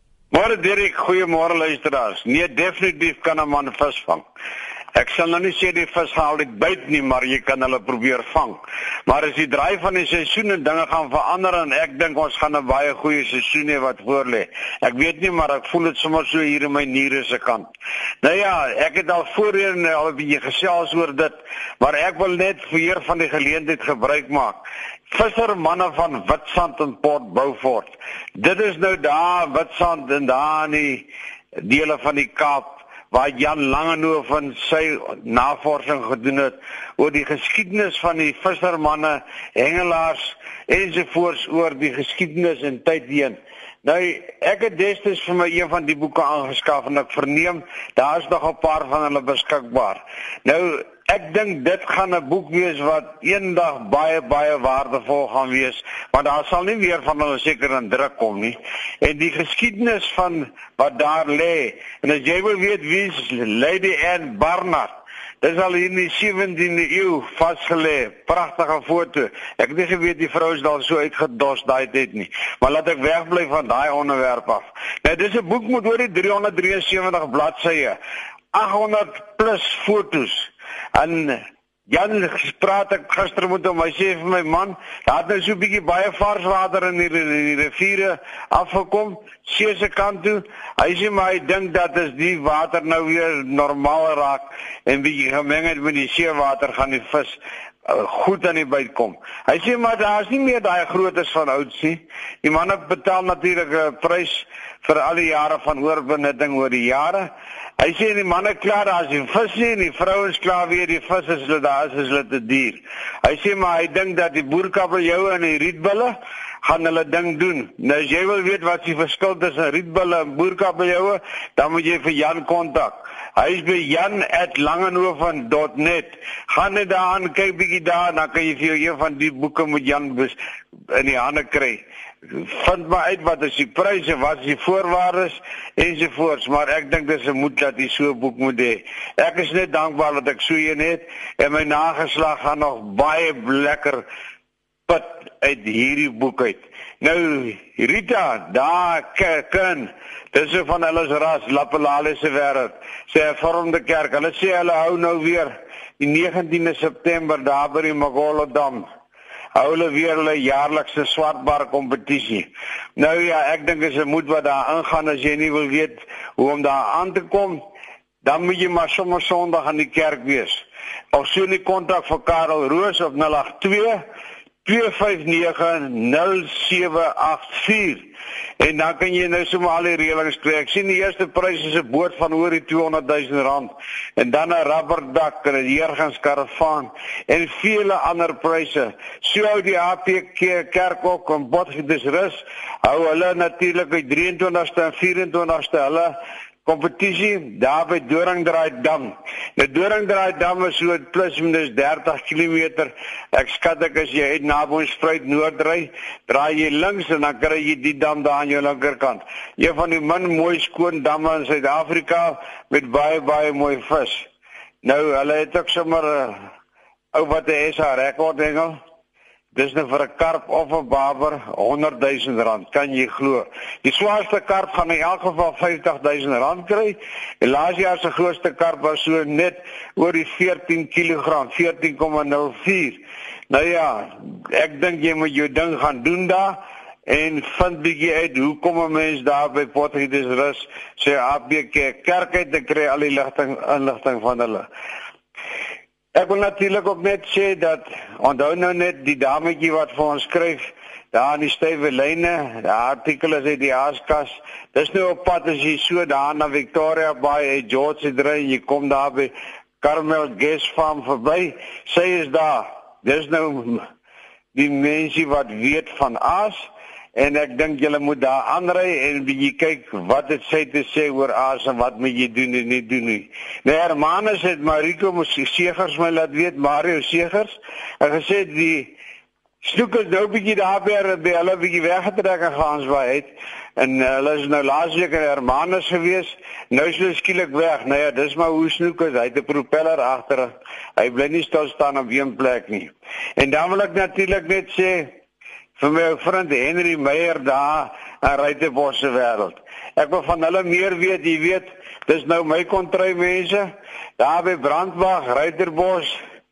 Môre Dirk, goeiemôre luisteraars. Nee, definitief kan 'n man visvang. Ek sal nou nie sê die vis haal dit byt nie, maar jy kan hulle probeer vang. Maar as die draai van die seisoen en dinge gaan verander en ek dink ons gaan 'n baie goeie seisoen hê wat voorlê. Ek weet nie, maar ek voel dit sommer so hier in my niere se kant. Nou ja, ek het al voorheen al 'n bietjie gesels oor dit, maar ek wil net vir van die geleentheid gebruik maak. Visser manne van Witstrand en Port Beaufort. Dit is nou daar Witstrand en daar in die dele van die Kaap waar Jan Langehoven sy navorsing gedoen het oor die geskiedenis van die vissermanne, hengelaars ensovoorts oor die geskiedenis en tyd heen. Nou ek het destyds vir my een van die boeke aangeskaf en ek verneem daar's nog 'n paar van hulle beskikbaar. Nou ek dink dit gaan 'n boek wees wat eendag baie baie waardevol gaan wees, want daar sal nie weer van hulle seker in druk kom nie. En die geskiedenis van wat daar lê, en as jy wil weet wie is Lady Anne Barnard Dis al in die 17de eeu vasgelê. Pragtige foto. Ek het nie geweet die vrou is daar so uitgedos daai tyd nie. Maar laat ek wegbly van daai onderwerp af. Nou dis 'n boek met oor die 373 bladsye. 800 plus fotos. En Jan praat ek gister met hom, hy sê vir my man, daar het nou so 'n bietjie baie vars water in die, die riviere afgekom, see se kant toe. Hy sê maar hy dink dat as die water nou weer normaal raak en bietjie gemeng het met die seewater gaan die vis uh, goed aan die byt kom. Hy sê maar daar's nie meer daai grootes van ouds nie. Die manne betaal natuurlik 'n prys vir al die jare van oorbenutting oor die jare. Hy sê die manne klaar as die vis nie en die vrouens klaar weer die vis is hulle daar is hulle te duur. Hy sê maar hy dink dat die boerkabeljou en die rietbulle gaan hulle ding doen. Nou as jy wil weet wat die verskil tussen rietbulle en boerkabeljou, dan moet jy vir Jan kontak. Hy is by jan@langenhoven.net. Gaan net daar aan kyk bietjie daar, dan kan jy vir jou een van die boeke met Jan in die hande kry vind maar uit wat is die pryse, wat is die voorwaardes ensovoorts, maar ek dink dis 'n moed dat jy so 'n boek moet hê. Ek is net dankbaar dat ek so een het en my nageslag gaan nog baie lekker put uit hierdie boek uit. Nou Rita, daar kan dis van hulle se ras Lapalale se wêreld. Sê hervormde kerk. Hulle sê hulle hou nou weer die 19de September daar by die Magolodam hou hulle weer hulle jaarlikse swartbar kompetisie. Nou ja, ek dink as jy moet wat daar ingaan as jy nie wil weet hoe om daar aan te kom, dan moet jy maar sommer Sondag aan die kerk wees. Of so 'n kontak vir Karel Roos op 082 25900784 en dan kan jy nou sommer al die reëlings kry. Ek sien die eerste prys is 'n boot van oor die 200 000 rand en dan 'n rubberdak en 'n heerganskaravaan en vele ander pryse. So hou die APK kerk ook om Botgietes rus. Hou hulle natuurlik by 23ste en 24ste hulle kompetisie daar by Doringdraai Dam. Die Doringdraai Dam is so plus minus 30 km. Ek skat ek as jy uit Naboospruit noord ry, draai jy links en dan kry jy die dam daar aan jou linkerkant. Een van die min mooi skoon damme in Suid-Afrika met baie baie mooi vis. Nou hulle het ook sommer 'n uh, ou wat 'n SA rekord hengel. Dis nou vir 'n karp of 'n baber 100 000 rand, kan jy glo. Die swaarste karp gaan in elk geval 50 000 rand kry. Die laaste jaar se grootste karp was so net oor die 14 kg, 14,04. Nou ja, ek dink jy moet jou ding gaan doen daar en vind bietjie uit hoe kom 'n mens daar by Potgietes rus sê ABK kerk uit te kry al die ligting inligting van hulle. Ek wil natuurlik ook net sê dat onthou nou net die dametjie wat vir ons skryf daar in die stywe lyne, die artikel is uit die Askas. Dis nou op pad as jy so daar na Victoria Bay en George se drie, jy kom daar by Carmel Guest Farm verby. Sy is daar. Dis nou die mense wat weet van As en ek dink julle moet daar aanry en jy kyk wat dit sê te sê oor aas en wat moet jy doen en nie doen nie. Nou Hermanus het Mariko Segers my laat weet Mario Segers. Hy gesê die Snoek is nou bietjie daar by by hulle bietjie weggetrek en gaan waar het en uh, hulle is nou laasweek in Hermanus gewees. Nou is hulle skielik weg. Nou ja, dis maar hoe Snoek is. Hy het 'n propeller agter. Hy bly nie stil staan op een plek nie. En dan wil ek natuurlik net sê vir my vriend Henry Meyer daar in Rytebos se wêreld. Ek wil van hulle meer weet. Jy weet, dis nou my kontry mense. Daar by Brandwag, Rytebos